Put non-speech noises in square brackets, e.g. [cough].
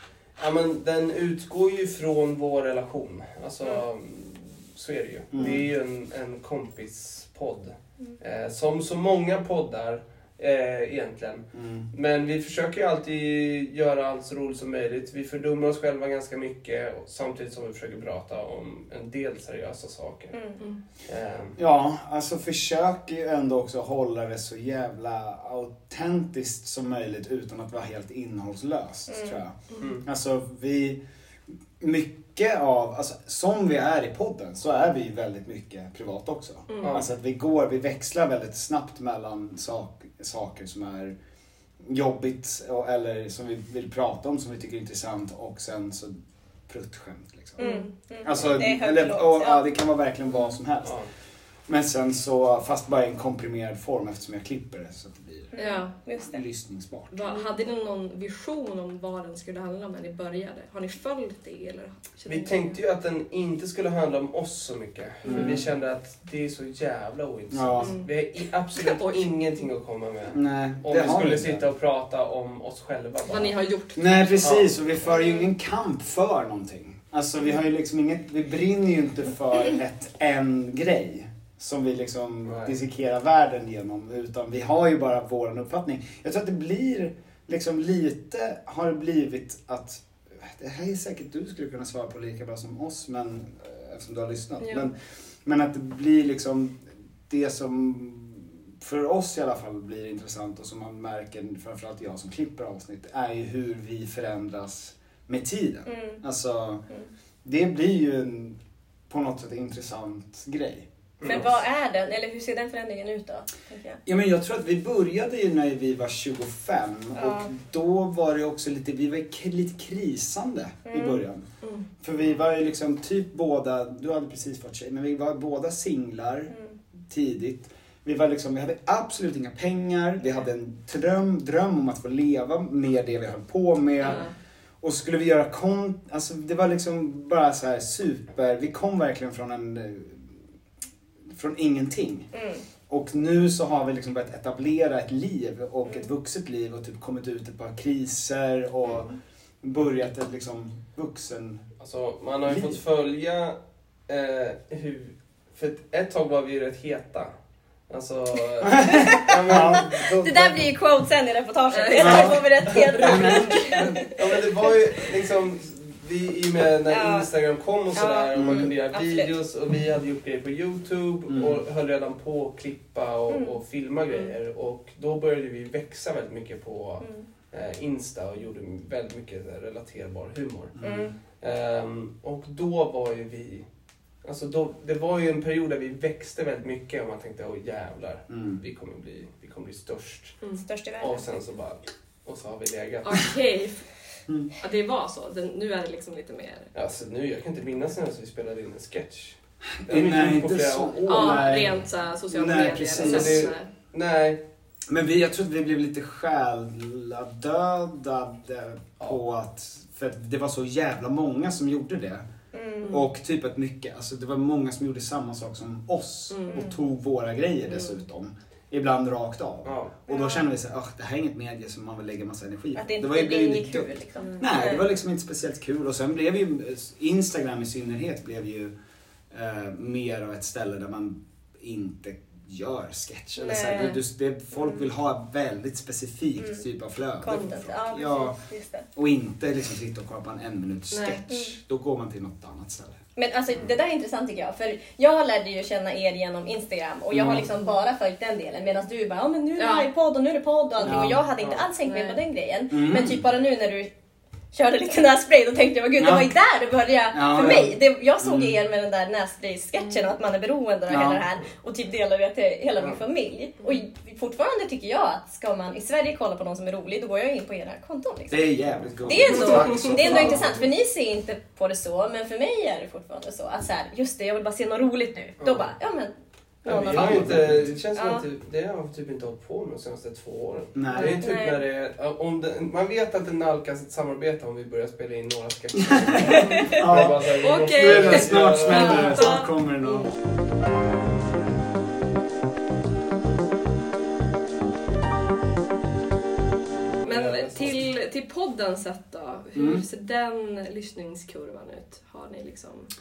Ja, men den utgår ju från vår relation. Alltså, Mm. Så är det ju. Mm. Det är ju en, en kompispodd. Mm. Eh, som så många poddar eh, egentligen. Mm. Men vi försöker ju alltid göra allt så roligt som möjligt. Vi fördummar oss själva ganska mycket och- samtidigt som vi försöker prata om en del seriösa saker. Mm. Eh, Ja, alltså försök ju ändå också hålla det så jävla autentiskt som möjligt utan att vara helt innehållslöst Mm. tror jag. mm. Alltså vi, mycket av, alltså, som vi är i podden så är vi ju väldigt mycket privat också. Mm. Ja. Alltså att vi går, vi växlar väldigt snabbt mellan sak, saker som är jobbigt och- eller som vi vill prata om som vi tycker är intressant och sen så pruttskämt liksom. Mm. Mm. Alltså, det är högt eller, och och, lågt. ja, det kan vara verkligen vad som helst. Ja. Men sen så, fast bara i en komprimerad form eftersom jag klipper det så att det blir Ja. Mm, Just det. lyssningsbart. Vad- hade ni någon vision om vad den skulle handla om när ni började? Har ni följt det? Eller? Vi tänkte ju att den inte skulle handla om oss så mycket. För Mm. vi kände att det är så jävla ointressant. Ja. Mm. Vi har i- absolut [laughs] Oj. ingenting att komma med. Nej, Om det vi har skulle vi sitta och prata om oss själva bara. Vad ni har gjort. Nej precis, och vi för ju ingen kamp för någonting. Alltså vi har ju liksom inget, vi brinner ju inte för ett en grej som vi liksom Nej. dissekerar världen genom utan vi har ju bara våran uppfattning. Jag tror att det blir liksom lite, har det blivit att, det här är säkert du skulle kunna svara på lika bra som oss men eh, eftersom du har lyssnat. Ja. Men, men att det blir liksom det som för oss i alla fall blir intressant och som man märker, framförallt jag som klipper avsnitt, är ju hur vi förändras med tiden. Mm. Alltså, Mm. det blir ju en, på något sätt en intressant grej. Mm. Men vad är den? Eller hur ser den förändringen ut då? Tänker jag. Ja, men jag tror att vi började ju när vi var 25 Ja. och då var det också lite, vi var k- lite krisande i Mm. början. Mm. För vi var ju liksom typ båda, du hade precis varit tjej, men vi var båda singlar. Mm. tidigt. Vi, var liksom, vi hade absolut inga pengar, vi hade en dröm, dröm om att få leva med det vi höll på med. Ja. Och skulle vi göra kon... Alltså det var liksom bara så här super... Vi kom verkligen från en... eh, Från ingenting. Mm. Och nu så har vi liksom börjat etablera ett liv och ett vuxet liv och typ kommit ut ett par kriser och börjat ett liksom vuxen... Alltså, man har ju fått följa eh, hur... För ett- ett tag var vi ju rätt heta. Alltså... [laughs] ja, men, då- Det där blir ju quote sen i reportaget. Det Ja. där får vi rätt helt Ja men det var ju liksom, vi, i och med när Ja. Instagram kom och sådär Ja, och man mm, kunde göra absolut. videos och vi hade gjort grejer på Youtube Mm. och höll redan på att klippa och, Mm. och filma grejer och då började vi växa väldigt mycket på Mm. eh, Insta och gjorde väldigt mycket eh, relaterbar humor. Mm. Ehm, och då var ju vi, alltså då, det var ju en period där vi växte väldigt mycket och man tänkte åh jävlar, Mm. vi kommer bli, vi kommer bli störst. Mm. Störst i världen. Och sen så bara, och så har vi legat. Okej. Mm. Ja, det var så. Den, nu är det liksom lite mer... Alltså nu, jag kan inte minnas när vi spelade in en sketch. Det har vi Nej, gjort på inte flera så. år. Ja, Nej. rent så här, sociala Nej, medier. precis. eller Det- sådär. Nej. Men vi, jag tror att vi blev lite själadödade på att, för att det var så jävla många som gjorde det. Mm. Och typ att mycket, alltså det var många som gjorde samma sak som oss Mm. och tog våra grejer Mm. dessutom. Ibland rakt av. Ja. Och då kände vi så här, "Ugh, det här är inget medie som man vill lägga massa energi på. Att det inte var ju- det blev blir ju inget lite kul dumt. liksom. Nej, det var liksom inte speciellt kul. Och sen blev ju Instagram i synnerhet blev ju eh, mer av ett ställe där man inte gör sketch. Eller så här, Nej. du, du, det, folk vill ha väldigt specifikt Mm. typ av flöde. från Content. folk. Ja, ja, precis. Just det. och inte liksom sitta och kolla på en en minut Nej. sketch. Mm. Då går man till något annat ställe. Men alltså, det där är intressant tycker jag. För jag lärde ju känna er genom Instagram och jag har Mm. liksom bara följt den delen. Medan du bara, ja men nu är det Ja. livepodd och nu är det podd och allting. Ja. Och jag hade inte Ja. alls hängt med Nej. på den grejen. Mm. Men typ bara nu när du körde lite nässpray, då tänkte jag, "Vad gud, det Ja. var ju där det började Ja, för ja. mig. Det, jag såg Mm. er med den där nässpray-sketchen och att man är beroende av Ja. hela det här och typ delar det till hela min Ja. familj. Och fortfarande tycker jag att ska man i Sverige kolla på någon som är rolig, då går jag in på era konton. Liksom. Det är jävligt gott. Det är Tack ändå, så det är ändå fan. intressant, för ni ser inte på det så, men för mig är det fortfarande så att så här, just det, jag vill bara se något roligt nu. Då Ja. bara, ja men, Ja, någon vi av har dem. inte, det känns som Ja. att typ- det har vi typ inte hållit på med de senaste två åren. Nej. Det är typ Nej. när det, är- om det, man vet att det nalkas ett samarbete om vi börjar spela in några [laughs] sketcher. Det är Ja. bara så här, vi måste- Okej. Nu är det snart smäller det. Ja. Snart kommer det någon. Men till, till podden sett då, hur Mm. ser den lyssningskurvan ut? Har ni liksom...